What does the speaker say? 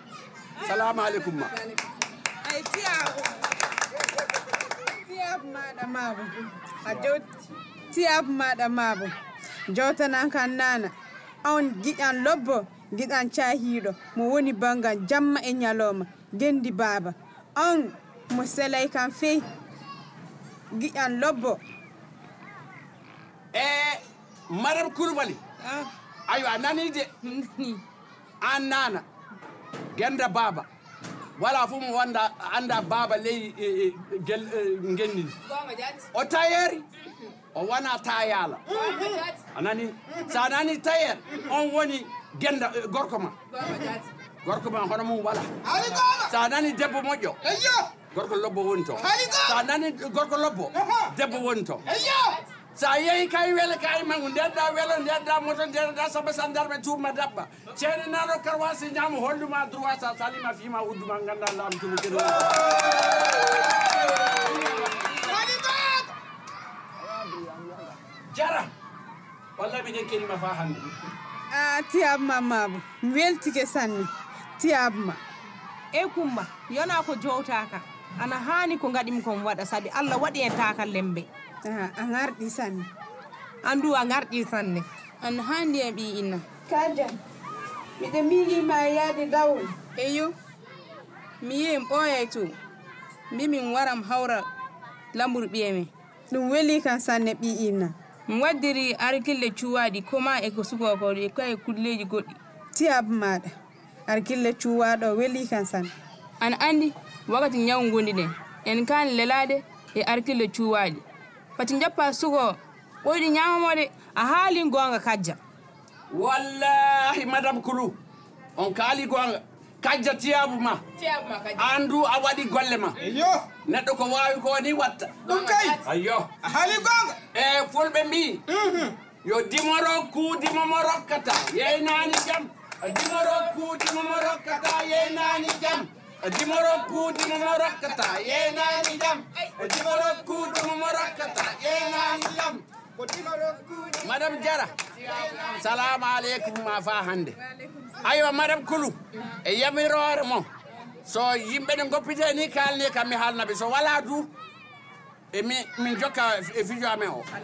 salamu aleykum ma ay tiyab tiyab maɗa maabo a jawt tiyab maɗa maabo jawtanan kan nana on giƴan lobbo giɗan cahiiɗo mo woni bangal jamma e ñalowma gendi baaba on mo selay kan fey giƴan lobbo e madame kulbali ayo a nani de an nana genda baba wala fof mo wanda anda baba eh, ley genni ndi eh, o tayeri o wona tayala a nani sa nani tayer on woni genda eh, gorko ma gorko ma hono mum wala sa nani debbo moƴƴo gorko lobbo woni to sa nani gorko lobbo debbo woni to sa yehi kay wele kay mangu ndenɗa welo ndenɗa moto ndenɗa saba sa darɓe tumma dabba ceene nano karwasi ñama holluma droit sa salima fima udduma ganda laam tumo kedi walla minen kenima fa hannde a tiyabma mabo mi weltike sanne tiyabma e kumba yona ko jowtaka ana hani ko gaɗimi kon waɗa saabi allah waɗi en taka lembe Ah, a a garɗi sanne andu a garɗi sanne an handi e ɓi inna kadam miɗe miilima e yaade gawol eyo mi yi en ɓooyay to mbi min waram hawra lamburu ɓiye men ɗum weli kan sanne ɓi inna mi waddiri arkille cuwaaɗi koma e ko sukakoɗo e ko e kulleji goɗɗi tiyab maɗa arkille cuwaɗo weli kan sanne ana anndi wakkati nyawu ngondi nden en kaani lelaade e arkille cuwaaɗi fati jappa sugo ɓoyɗi ñaamamode a haali gonga kajja wallahi madame kulu on kaali gonga kajja tiyabu ma an du a waɗi golle ma yo neɗɗo ko wawi ko ni watta ɗum kay ayyo a haali gonga e fulɓe mbi yo dimoro kuudimomo rokkata yeynani jam a dimoro kuudimomo rokkata yeynani jam a dimoro kuudimomo rokkata yeynani jam a dimoro kuudimomo rokkata yeynani jam madame diara salamu aleykum ma fa hande aywa madame kulu e yamirore mo so yimɓe ne goppite ni kalni kam mi haalnaɓe so wala du e mi min jokka e fijo amen o